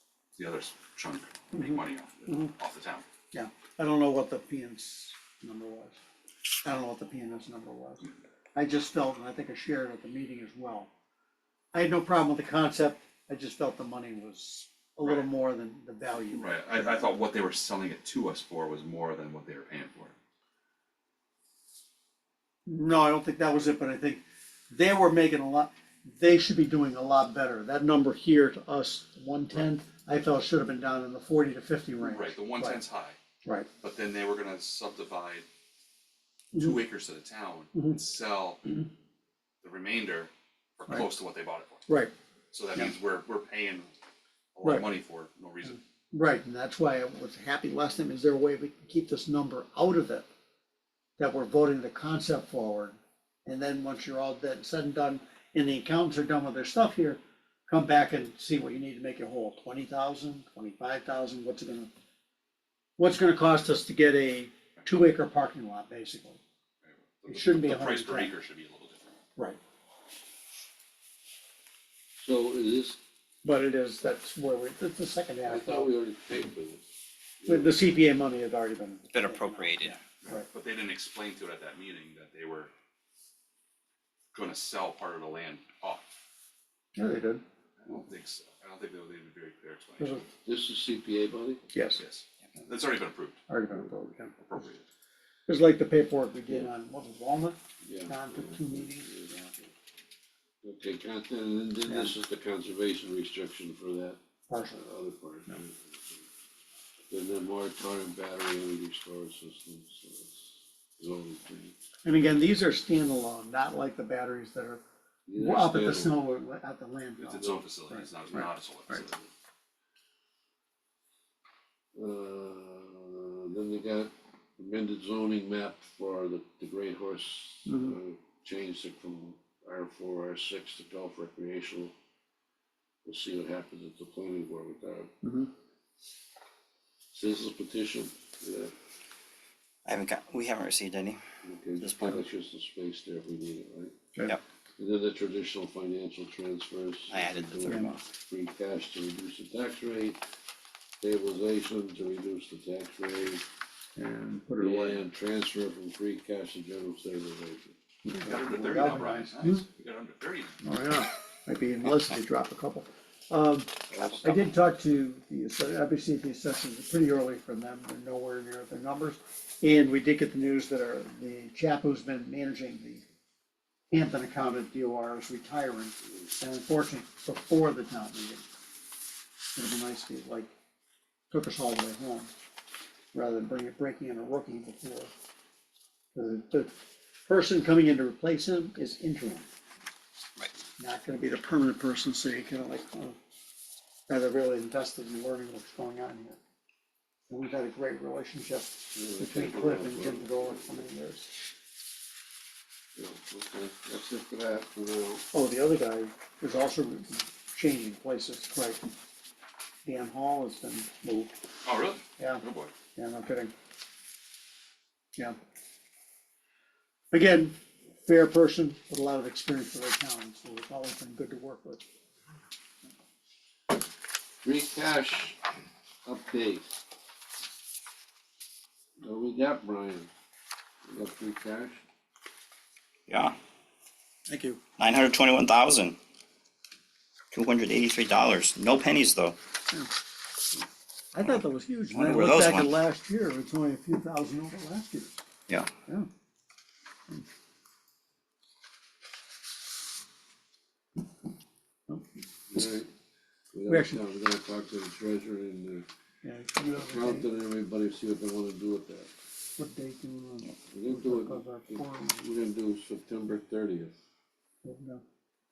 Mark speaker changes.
Speaker 1: The other s- chunk, make
Speaker 2: Mm-hmm.
Speaker 1: money off, the- off the town.
Speaker 2: Yeah, I don't know what the PN's number was. I don't know what the PN's number was. I just felt, and I think I shared at the meeting as well. I had no problem with the concept, I just felt the money was a little
Speaker 1: Right.
Speaker 2: more than the value.
Speaker 1: Right, I, I thought what they were selling it to us for was more than what they were paying for. it.
Speaker 2: No, I don't think that was it, but I think they were making a lot, they should be doing a lot better. That number here to us, one ten, I felt should have been down in the forty to fifty range.
Speaker 1: Right, the one tenth's high,
Speaker 2: Right,
Speaker 1: but then they were gonna subdivide
Speaker 2: Mm-hmm.
Speaker 1: two acres to the town
Speaker 2: Mhm.
Speaker 1: and sell the remainder for
Speaker 2: Right.
Speaker 1: close to what they bought it for.
Speaker 2: right,
Speaker 1: So that
Speaker 2: Yeah.
Speaker 1: means we're, we're paying a lot
Speaker 2: Right.
Speaker 1: of money for no reason.
Speaker 2: right, and that's why I was happy last time, is there a way we can keep this number out of it? That we're voting the concept forward, and then once you're all dead, said and done, and the accountants are done with their stuff here, come back and see what you need to make it whole, twenty thousand, twenty-five thousand, what's it gonna, what's it gonna cost us to get a two acre parking lot, basically? It shouldn't be
Speaker 1: The price per
Speaker 2: 110.
Speaker 1: acre should be a little different.
Speaker 2: Right.
Speaker 3: So is this,
Speaker 2: But it is, that's where we, that's the second
Speaker 3: I
Speaker 2: half,
Speaker 3: thought
Speaker 2: the
Speaker 3: we already paid for this.
Speaker 2: the CPA money had already been.
Speaker 4: Been appropriated.
Speaker 2: Yeah, Right,
Speaker 1: But they didn't explain to it at that meeting that they were gonna sell part of the land off.
Speaker 2: yeah, they did,
Speaker 1: I don't think so. I don't think they they did a very clear
Speaker 2: There's
Speaker 1: explanation.
Speaker 2: a-
Speaker 3: This is CPA money?
Speaker 2: yes,
Speaker 1: Yes, that's already been approved,
Speaker 2: already been approved, yeah.
Speaker 1: appropriated.
Speaker 2: It was like the paperwork we did on, what was it, Walnut,
Speaker 3: Yeah.
Speaker 2: Don took two meetings.
Speaker 3: Okay, con- and then this is the conservation restriction for that
Speaker 2: Partial.
Speaker 3: uh, other part. Then the moratorium battery energy storage systems, so it's zoning thing.
Speaker 2: And again, these are standalone, not like the batteries that are
Speaker 3: These are
Speaker 2: up at the
Speaker 3: standalone.
Speaker 2: snow, at the
Speaker 1: It's
Speaker 2: landfill.
Speaker 1: its own facility, it's not, not a solar
Speaker 2: Right.
Speaker 1: facility.
Speaker 3: Uh, then they got amended zoning map for the, the Great Horse.
Speaker 2: Mhm.
Speaker 3: uh, Changed it from R four, R six to golf recreational. We'll see what happens at the planning board with that.
Speaker 2: Mhm.
Speaker 3: Citizens petition, yeah,
Speaker 4: I haven't got, we haven't received any.
Speaker 3: okay,
Speaker 4: This
Speaker 3: just
Speaker 4: part.
Speaker 3: that's just the space there if we need it, right?
Speaker 2: Sure.
Speaker 4: Yep.
Speaker 3: And then the traditional financial transfers.
Speaker 4: I added the third
Speaker 3: Yeah.
Speaker 4: one.
Speaker 3: free cash to reduce the tax rate, stabilization to reduce the tax rate. And put it away. And transfer from free cash to general stabilization.
Speaker 1: We got under thirty now, Brian, nice, we got under thirty now.
Speaker 2: Hmm? Oh, yeah, might be enlisted to drop a couple. Um, I did talk to the, ass- obviously the assessors, pretty early from them, they're nowhere near their numbers. And we did get the news that our, the chap who's been managing the Hampton account at DOR is retiring, and unfortunately, before the town meeting. It'd be nice if he like, took us all the way home, rather than bring, breaking in a rookie before. The, the person coming in to replace him is interim not gonna be the permanent person, so you kind of like, oh, rather really invested in learning what's going on here. And we've had a great relationship between Cliff and Jim DeGola for many years.
Speaker 3: Yeah, okay, that's it for that, for now.
Speaker 2: Oh, the other guy is also changing places, right? Dan Hall has been moved,
Speaker 1: Oh, really?
Speaker 2: yeah.
Speaker 1: Oh, boy.
Speaker 2: Yeah, no kidding. Yeah. Again, fair person with a lot of experience for their town, so it's always been good to work with.
Speaker 3: Free cash update. What we got, Brian? We got free cash?
Speaker 4: Yeah,
Speaker 2: Thank you.
Speaker 4: nine hundred twenty-one thousand. Two hundred eighty-three dollars, no pennies though.
Speaker 2: I thought that was huge. And I
Speaker 4: Wonder where
Speaker 2: looked
Speaker 4: those
Speaker 2: back at
Speaker 4: went.
Speaker 2: last year, it's only a few thousand over last year,
Speaker 4: Yeah,
Speaker 2: yeah.
Speaker 3: Alright. We
Speaker 2: We
Speaker 3: gotta,
Speaker 2: actually-
Speaker 3: we gotta talk to the treasurer and
Speaker 2: Yeah, you
Speaker 3: the
Speaker 2: have a date-
Speaker 3: accountant and everybody, see what they wanna do with that.
Speaker 2: What date do you want?
Speaker 3: We're gonna do it, we're gonna do September thirtieth.
Speaker 2: No,